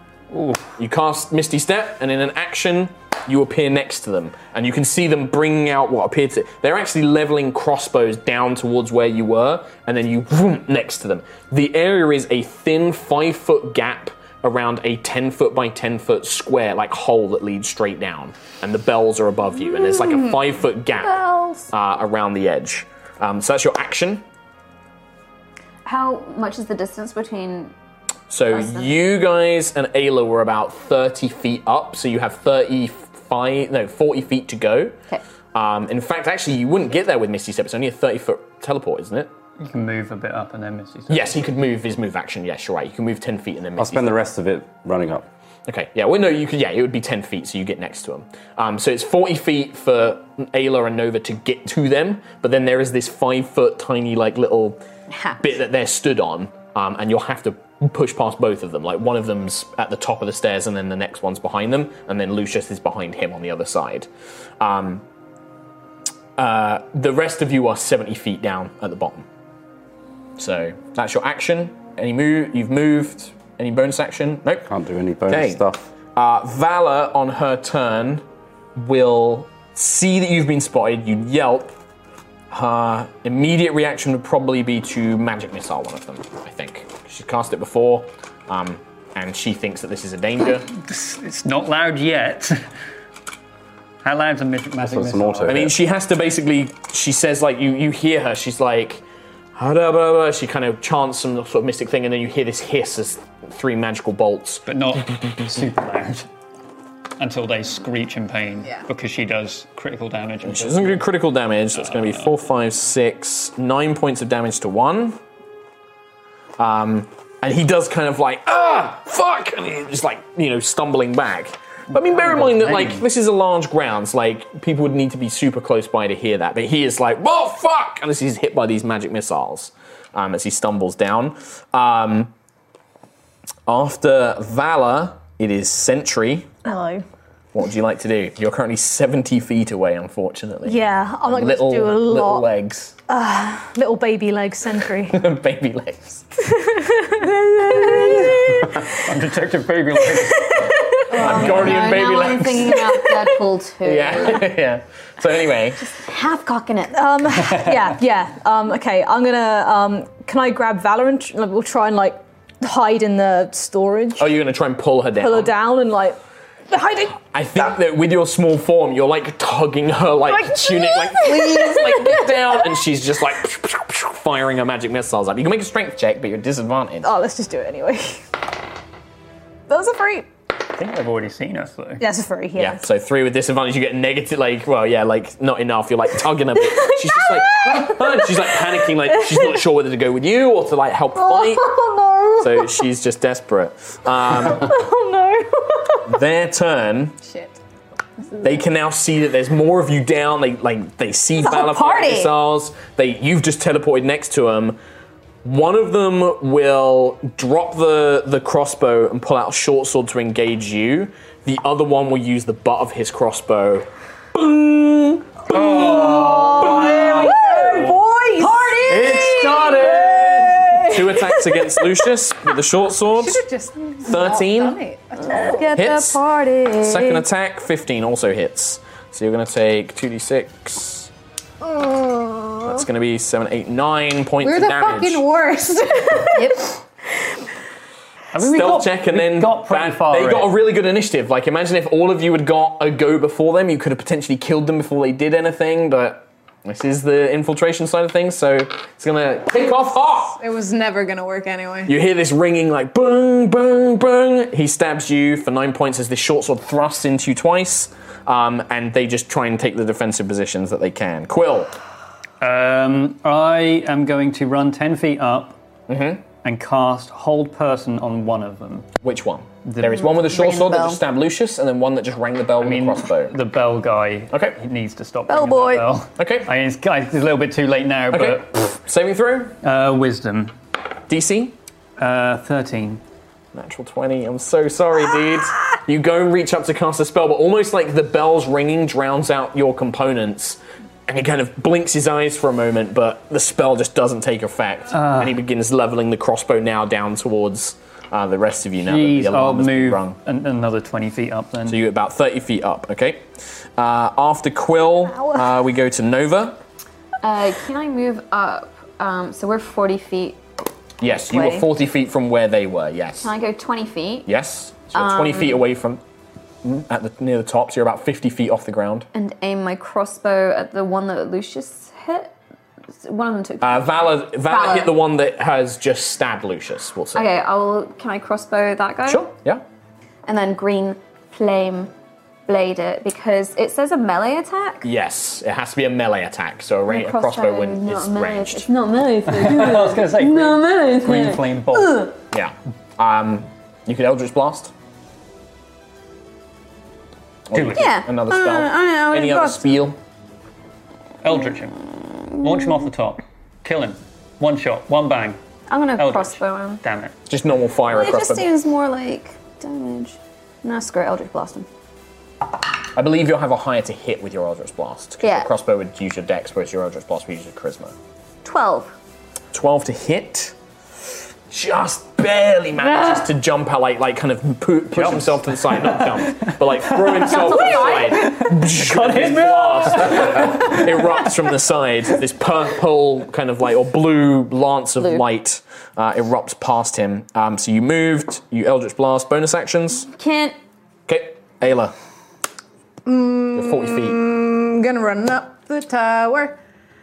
You cast Misty Step, and in an action, you appear next to them, and you can see them bringing out what appear to. They're actually leveling crossbows down towards where you were, and then you vroom, next to them. The area is a thin five foot gap around a 10 foot by 10 foot square like hole that leads straight down and the bells are above you and there's like a Mm. five foot gap uh, around the edge um, so that's your action How much is the distance between? so you guys and ayla were about 30 feet up so you have 35 no 40 feet to go Okay. um, in fact actually you wouldn't get there with misty step it's only a 30 foot teleport isn't it You can move a bit up and then miss yourself. yes he could move his move action yes you're right you can move 10 feet and then I'll Misty spend the Step. rest of it running up. Okay. Yeah. Well, no, you could. Yeah, it would be ten feet, so you get next to them. Um, so it's forty feet for Ayla and Nova to get to them, but then there is this five foot tiny like little bit that they're stood on, um, and you'll have to push past both of them. Like one of them's at the top of the stairs, and then the next one's behind them, and then Lucius is behind him on the other side. Um, uh, the rest of you are seventy feet down at the bottom. So that's your action. Any move? You've moved. Any bonus action? Nope. Can't do any bonus Okay. stuff. Uh, Valor, on her turn, will see that you've been spotted. You yelp. Her immediate reaction would probably be to magic missile one of them. I think she's cast it before, um, and she thinks that this is a danger. It's not loud yet. How loud's a mi- magic missile? I mean, she has to basically. She says like you. You hear her. She's like, "Ha-da-ba-ba." she kind of chants some sort of mystic thing, and then you hear this hiss as three magical bolts, but not super loud. Until they screech in pain because she does critical damage. She doesn't do critical damage. That's going to be four, five, six, nine points of damage to one. Um, and he does kind of like ah fuck, and he's just like you know stumbling back. But I mean, bear in mind that like this is a large grounds. Like people would need to be super close by to hear that. But he is like well fuck, and he's hit by these magic missiles um, as he stumbles down. Um, after Valor, it is Sentry. Hello. What would you like to do? You're currently 70 feet away, unfortunately. Yeah, I'm not going to do little, a Little lot. legs. Ah, little baby leg sentry. baby legs. Undetected baby legs. Oh, I'm no, guardian baby now I'm legs. thinking about Deadpool too. yeah, Oh. yeah. So anyway, Half cocking it. Um, yeah, yeah. Um, okay, I'm gonna. Um, can I grab Valor and tr- we'll try and like hide in the storage, oh, you're gonna try and pull her down. pull her down, and like hide it. I think that with your small form, you're like tugging her, like, Like, tuning, like please. please, like get down, and she's just like firing her magic missiles up. You can make a strength check, but you're disadvantaged. Oh, let's just do it anyway. that was a free. I think they've already seen us though. That's a free. Yeah, so three with disadvantage, you get negative, like, well, yeah, like, not enough. You're like tugging a bit. She's just like, "Ah," and she's like panicking, like, she's not sure whether to go with you or to like help fight. So she's just desperate. Um, oh their turn, no! Shit. they can now see that there's more of you down. They like they see It's a whole Valor party. missiles. They you've just teleported next to them. One of them will drop the the crossbow and pull out a short sword to engage you. The other one will use the butt of his crossbow. Boom! boys! Party! It started! Two attacks against Lucius with the short sword. just 13. not done it at all. Get the Hits. party. Second attack, 15 also hits. So you're going to take 2d6. That's going to be 7, 8, 9 points We're of the damage. fucking worst. yep. Stealth check and then bad- they got a really good initiative. Like imagine if all of you had got a go before them, you could have potentially killed them before they did anything. But this is the infiltration side of things, so it's gonna kick off hot. It was never gonna work anyway. You hear this ringing like boom, boom, boom. He stabs you for nine points as this short sword thrusts into you twice, um, and they just try and take the defensive positions that they can. Quill. Um, I am going to run 10 feet up Mm-hmm. and cast Hold Person on one of them. Which one? there is one with a short sword that just stabbed Lucius, and then one that just rang the bell with a crossbow. The bell guy okay. he needs to stop. Bell ringing that boy. Bell. Okay. I mean, it's, it's a little bit too late now, Okay. but. Saving throw? Uh, wisdom. DC? Uh, 13. Natural 20. I'm so sorry, dude. You go and reach up to cast a spell, but almost like the bell's ringing drowns out your components. And he kind of blinks his eyes for a moment, but the spell just doesn't take effect. Ah. and he begins leveling the crossbow now down towards uh, the rest of you now. that the Jeez, I'll alarm has been move rung. an- another 20 feet up then. So you're about 30 feet up, okay? Uh, after Quill, uh, we go to Nova. Uh, can I move up? Um, so we're 40 feet Yes, you were Way. 40 feet from where they were, yes. Can I go 20 feet? Yes. So you're 20 Um, feet away from mm, at the near the top, so you're about 50 feet off the ground. And aim my crossbow at the one that Lucius hit? One of them took. Uh, Valor, Valor, Valor. hit the one that has just stabbed Lucius. We'll say. okay, I'll. Can I crossbow that guy? Sure. Yeah. And then green flame blade it because it says a melee attack. Yes, it has to be a melee attack. So a, ra- a And crossbow is win not is melee. ranged. It's not melee. I was gonna say, no melee. green attack. flame bolt. Ugh. Yeah. Um, you could Eldritch Blast. Or Do you it. could Yeah. Oh, Another I spell. don't know, I don't know, Any I've other got- spiel? Eldritch him. Launch him off the top. Kill him. One shot, one bang. I'm gonna Eldritch. crossbow him. Damn it. Just normal fire It just seems more like damage. No, screw it, Eldritch Blast him. I believe you'll have a higher to hit with your Eldritch Blast. 'cause Yeah. Your crossbow would use your dex, whereas your Eldritch Blast would use your charisma. 12. 12 to hit. Just barely manages to jump out, like, like kind of pu- push himself to the side, not jump, but like throw himself to the side. Got his blast erupts from the side. This purple kind of like or blue lance of light uh, erupts past him. Um, so you moved, you Eldritch Blast, bonus actions. Can't. Okay, Ayla, Mm, you're 40 feet. Mm, I'm gonna run up the tower.